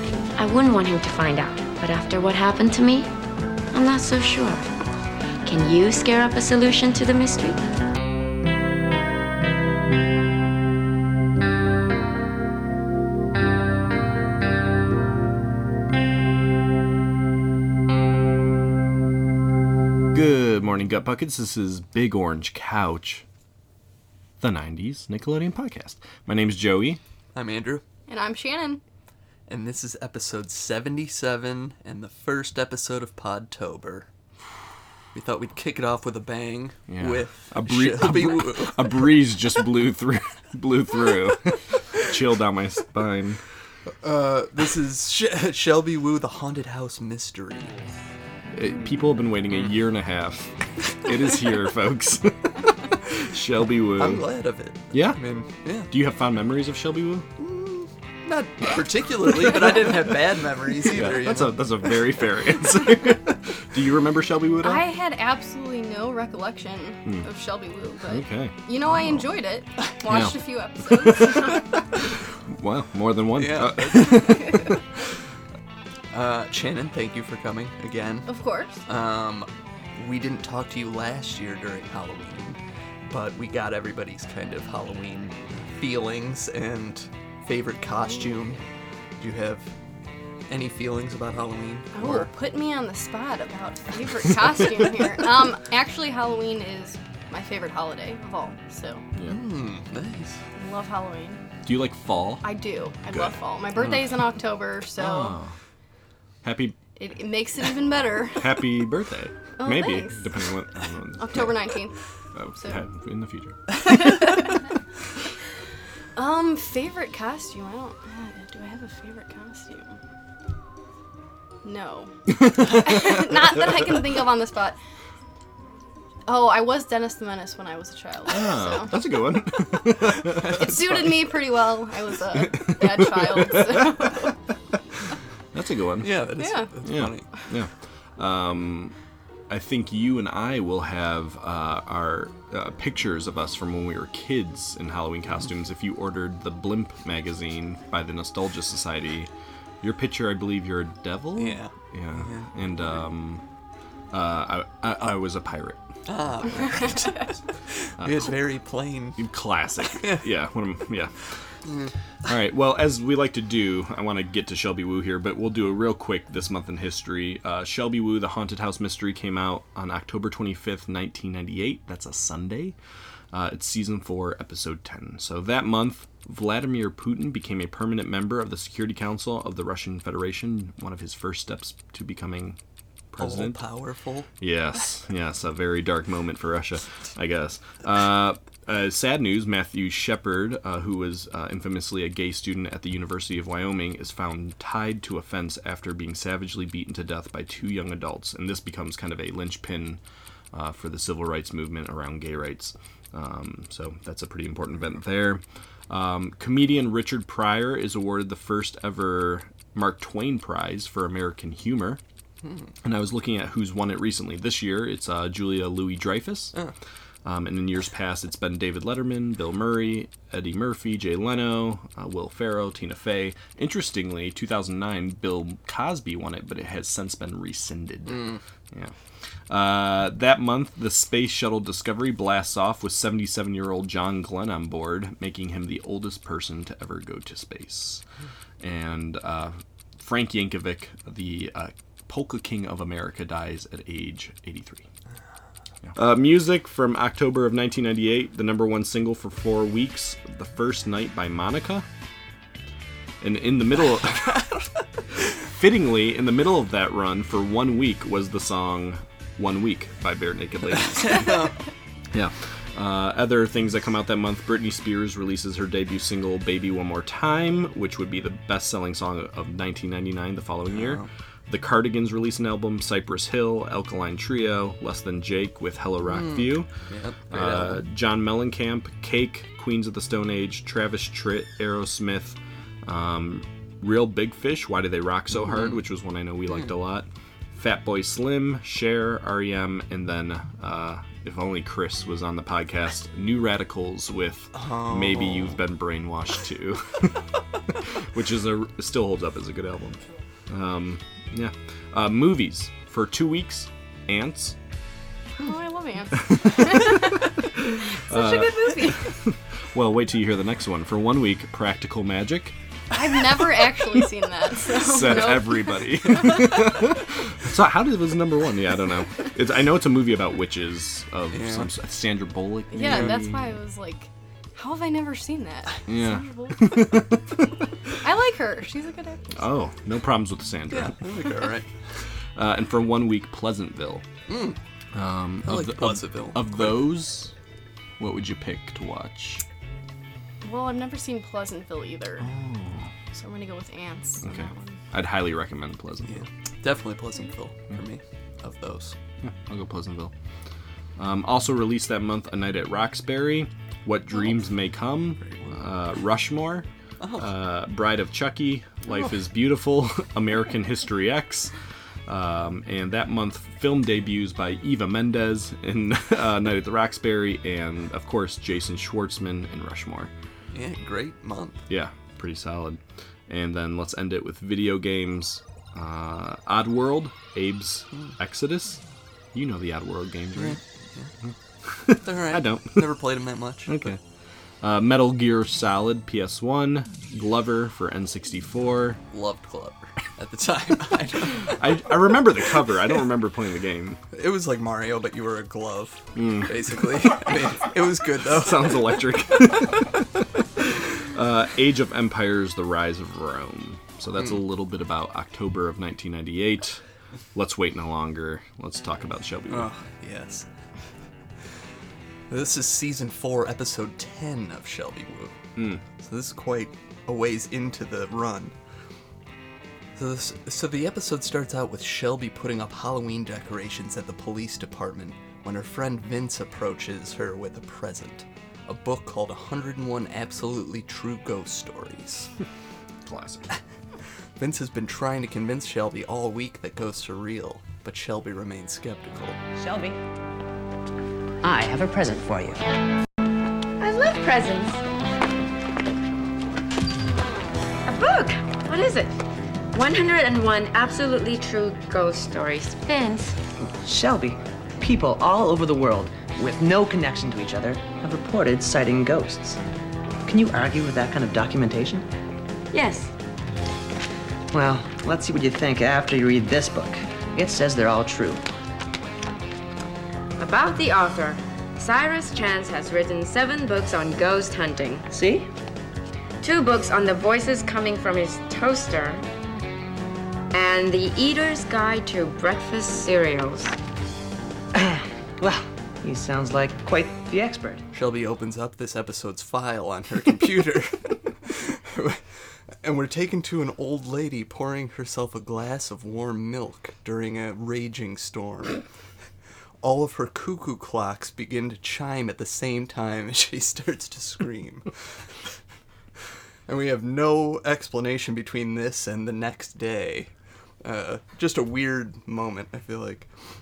I wouldn't want him to find out, but after what happened to me, I'm not so sure. Can you scare up a solution to the mystery? Good morning, Gut Buckets. This is Big Orange Couch, the 90s Nickelodeon podcast. My name's Joey. I'm Andrew, And I'm Shannon. and this is episode 77 and the first episode of Podtober. We thought we'd kick it off with a bang Yeah. with a, bree- a, Shelby br- Woo. a breeze just blew through, blew through, chill down my spine. This is Sh- Shelby Woo, the haunted house mystery. It- Uh, people have been waiting a year and a half. It is here, folks. Shelby Woo. I'm glad of it. Yeah. I mean, yeah, Do you have fond memories of Shelby Woo? not particularly, but I didn't have bad memories either. you That's know? a that's a very fair answer. Do you remember Shelby Woo? at all? I had absolutely no recollection of Shelby Woo, but Okay. you know I enjoyed it. Watched Yeah. a few episodes. Wow, more than one. Yeah. Uh, uh, Shannon, thank you for coming again. of course. Uh, Um, we didn't talk to you last year during Halloween, but we got everybody's kind of Halloween feelings and favorite costume. Do you have any feelings about Halloween? Oh, put me on the spot about favorite costume here. Um, actually, Halloween is my favorite holiday of all, so Hmm, nice. I love Halloween. do you like fall? I do. I love fall. Hmm. My birthday is in October, so Oh. Happy it, it makes it even better. happy birthday. Oh, Maybe thanks. depending on what- I don't know. October 19th. Oh, so- yeah, in the future. Um, favorite costume? I don't. uh, Do I have a favorite costume? No. Not that I can think of on the spot. Oh, I was Dennis the Menace when I was a child. Oh, that's a good one. so it suited me pretty well. I was a bad child. so- That's a good one. Yeah, that is Yeah. That's Yeah. funny. Yeah. Um, I think you and I will have uh, our uh, pictures of us from when we were kids in Halloween costumes. If you ordered the Blimp magazine by the Nostalgia Society, your picture, I believe, you're a devil. Yeah. Yeah. And um, uh, I, I, I was a pirate. Ah, right. we had very plain. Classic. yeah. One of 'em- yeah. All right. Well, as we like to do, I want to get to Shelby Woo here, but we'll do a real quick this month in history. Uh, Shelby Woo: The Haunted House Mystery came out on October 25th, 1998. That's a Sunday. Uh, it's season four, episode 10. So that month, Vladimir Putin became a permanent member of the Security Council of the Russian Federation. One of his first steps to becoming All president. powerful. Yes, yes, a very dark moment for Russia, I guess. Uh, uh, sad news: Matthew Shepard, uh, who was uh, infamously a gay student at the University of Wyoming, is found tied to a fence after being savagely beaten to death by two young adults, and this becomes kind of a linchpin uh, for the civil rights movement around gay rights. Um, so that's a pretty important event there. Um, comedian Richard Pryor is awarded the first ever Mark Twain Prize for American humor. And I was looking at who's won it recently. This year, it's uh, Julia Louis Dreyfus. Um, and in years past, it's been David Letterman, Bill Murray, Eddie Murphy, Jay Leno, uh, Will Ferrell, Tina Fey. Interestingly, 2009, Bill Cosby won it, but it has since been rescinded. Yeah. Uh, that month, the space shuttle Discovery blasts off with 77 year old John Glenn on board, making him the oldest person to ever go to space. And uh, Frank Yankovic, the uh, polka king of America, dies at age 83. Uh, music from October of 1998, the number one single for four weeks, "The First Night" by Monica. And in the middle, fittingly, in the middle of that run for one week was the song "One Week" by Bare Naked Ladies. yeah. Uh, other things that come out that month: Britney Spears releases her debut single "Baby One More Time," which would be the best-selling song of 1999 the following year. The Cardigans release an album, Cypress Hill, Alkaline Trio, Less Than Jake with Hello Rock View. Yep, great Uh, album. John Mellencamp, Cake, Queens of the Stone Age, Travis Tritt, Aerosmith, um, Real Big Fish, Why Do They Rock So Hard, which was one I know we liked a lot. Fatboy Slim, Cher, REM, and E then uh, if only Chris was on the podcast, New Radicals with Maybe You've Been Brainwashed Too, which is a still holds up as a good album. Um, yeah, uh, movies for two weeks. Ants. Oh, I love ants. Such a good movie. Well, wait till you hear the next one. For one week, Practical Magic. I've never actually seen that. So said no. everybody. so how did it was number one? Yeah, I don't know. It's, I know it's a movie about witches of Yeah. some s- Sandra Bullock. Yeah, maybe? that's why I was like, how have I never seen that? Yeah. I like her. She's a good actress. Oh, no problems with Sandra. Yeah, I think all right. Uh, and for one week, Pleasantville. Um, I of like the- of- Pleasantville. Of, those, what would you pick to watch? Well, I've never seen Pleasantville either. Oh. So I'm gonna go with ants. on Okay, that one. I'd highly recommend Pleasantville. Um, Yeah, definitely Pleasantville for me. Of those, Yeah, I'll go Pleasantville. Um, also released that month, A Night at Roxbury, What Dreams May Come, uh, Rushmore, uh, Bride of Chucky, Life is Beautiful, American History X. Um, and that month, film debuts by Eva Mendes in uh, Night at the Roxbury, and of course, Jason Schwartzman in Rushmore. yeah, great month. Yeah, pretty solid. And then let's end it with video games. Uh, Oddworld, Abe's Exodus. You know the Oddworld games, right? They're all right. I don't. Never played them that much. Okay. Uh, Metal Gear Solid PS1, Glover for N64. but Loved Glover at the time. I know. I, I remember the cover. I don't remember playing the game. It was like Mario, but you were a glove, basically. I mean, it was good though. Sounds electric. uh, Age of Empires: The Rise of Rome. So that's a little bit about October of 1998. Let's wait no longer. Let's talk about Shelby. Oh, yes. This is season four, episode ten of Shelby Woo. So this is quite a ways into the run. So, this, so the episode starts out with Shelby putting up Halloween decorations at the police department when her friend Vince approaches her with a present, a book called 101 Absolutely True Ghost Stories. Classic. Vince has been trying to convince Shelby all week that ghosts are real, but Shelby remains skeptical. Shelby. I have a present for you. I love presents. A book. What is it? 101 absolutely true ghost stories. Vince. Shelby, people all over the world with no connection to each other have reported sighting ghosts. Can you argue with that kind of documentation? Yes. Well, let's see what you think after you read this book. It says they're all true. About the author. Cyrus Chance has written seven books on ghost hunting, See? two books on the voices coming from his toaster, and The Eater's Guide to Breakfast Cereals. Well, he sounds like quite the expert. Shelby opens up this episode's file on her computer. and we're taken to an old lady pouring herself a glass of warm milk during a raging storm. All of her cuckoo clocks begin to chime at the same time as she starts to scream. and we have no explanation between this and the next day. Uh, just a weird moment, I feel like.